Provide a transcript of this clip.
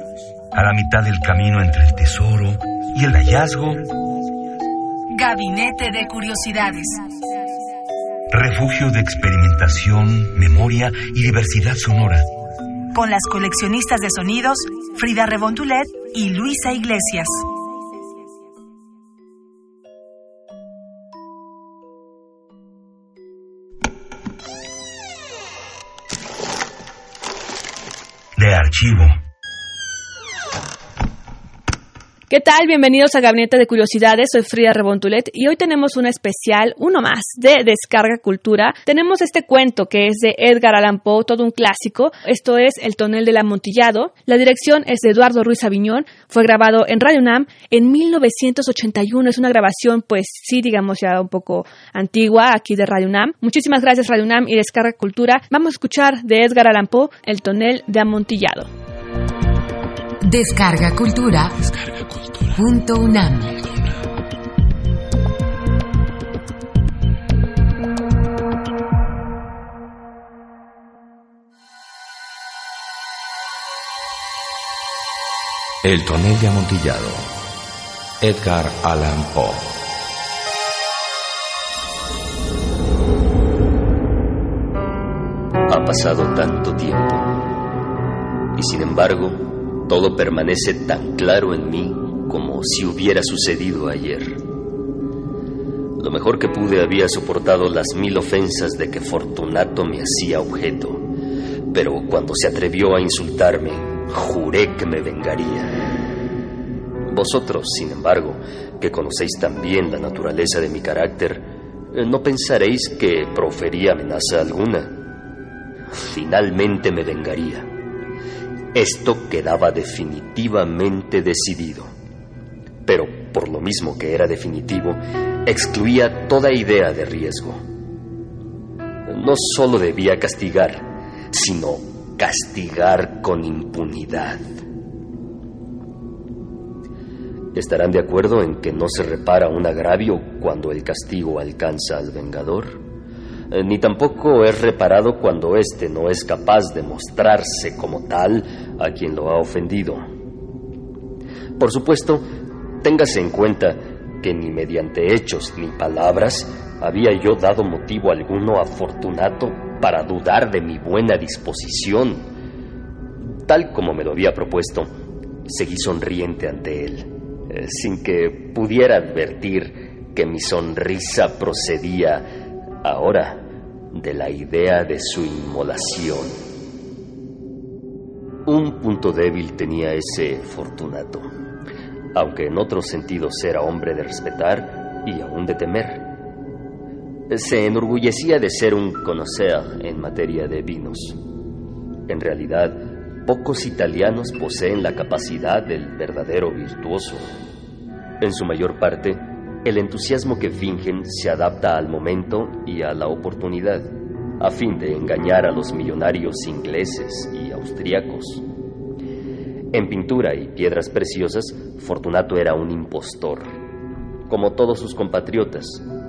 a la mitad del camino entre el tesoro y el hallazgo, Gabinete de Curiosidades. refugio de experimentación, memoria y diversidad sonora. Con las coleccionistas de sonidos Frida Rebontulet y Luisa Iglesias. De archivo. ¿Qué tal? Bienvenidos a Gabinete de Curiosidades. Soy Frida Rebontulet y hoy tenemos un especial, uno más, de Descarga Cultura. Tenemos este cuento que es de Edgar Allan Poe, todo un clásico. Esto es El tonel del amontillado. La dirección es de Eduardo Ruiz Aviñón. Fue grabado en Radio Nam en 1981. Es una grabación, pues sí, digamos ya un poco antigua aquí de Radio Nam. Muchísimas gracias Radio Nam y Descarga Cultura. Vamos a escuchar de Edgar Allan Poe El tonel de amontillado. Descarga Cultura. Punto UNAM. El tonel de amontillado. Edgar Allan Poe. Ha pasado tanto tiempo y sin embargo todo permanece tan claro en mí como si hubiera sucedido ayer. Lo mejor que pude había soportado las mil ofensas de que Fortunato me hacía objeto, pero cuando se atrevió a insultarme, juré que me vengaría. Vosotros, sin embargo, que conocéis también la naturaleza de mi carácter, eh, no pensaréis que profería amenaza alguna. Finalmente me vengaría. Esto quedaba definitivamente decidido. Pero por lo mismo que era definitivo, excluía toda idea de riesgo. No solo debía castigar, sino castigar con impunidad. ¿Estarán de acuerdo en que no se repara un agravio cuando el castigo alcanza al vengador? Eh, Ni tampoco es reparado cuando éste no es capaz de mostrarse como tal a quien lo ha ofendido. Por supuesto, téngase en cuenta que ni mediante hechos ni palabras había yo dado motivo alguno a Fortunato para dudar de mi buena disposición. Tal como me lo había propuesto, seguí sonriente ante él, eh, sin que pudiera advertir que mi sonrisa procedía ahora de la idea de su inmolación. Un punto débil tenía ese Fortunato, aunque en otros sentidos era hombre de respetar y aún de temer. Se enorgullecía de ser un conocer en materia de vinos. En realidad, pocos italianos poseen la capacidad del verdadero virtuoso. En su mayor parte, el entusiasmo que fingen se adapta al momento y a la oportunidad, a fin de engañar a los millonarios ingleses y austriacos. En pintura y piedras preciosas, Fortunato era un impostor, como todos sus compatriotas,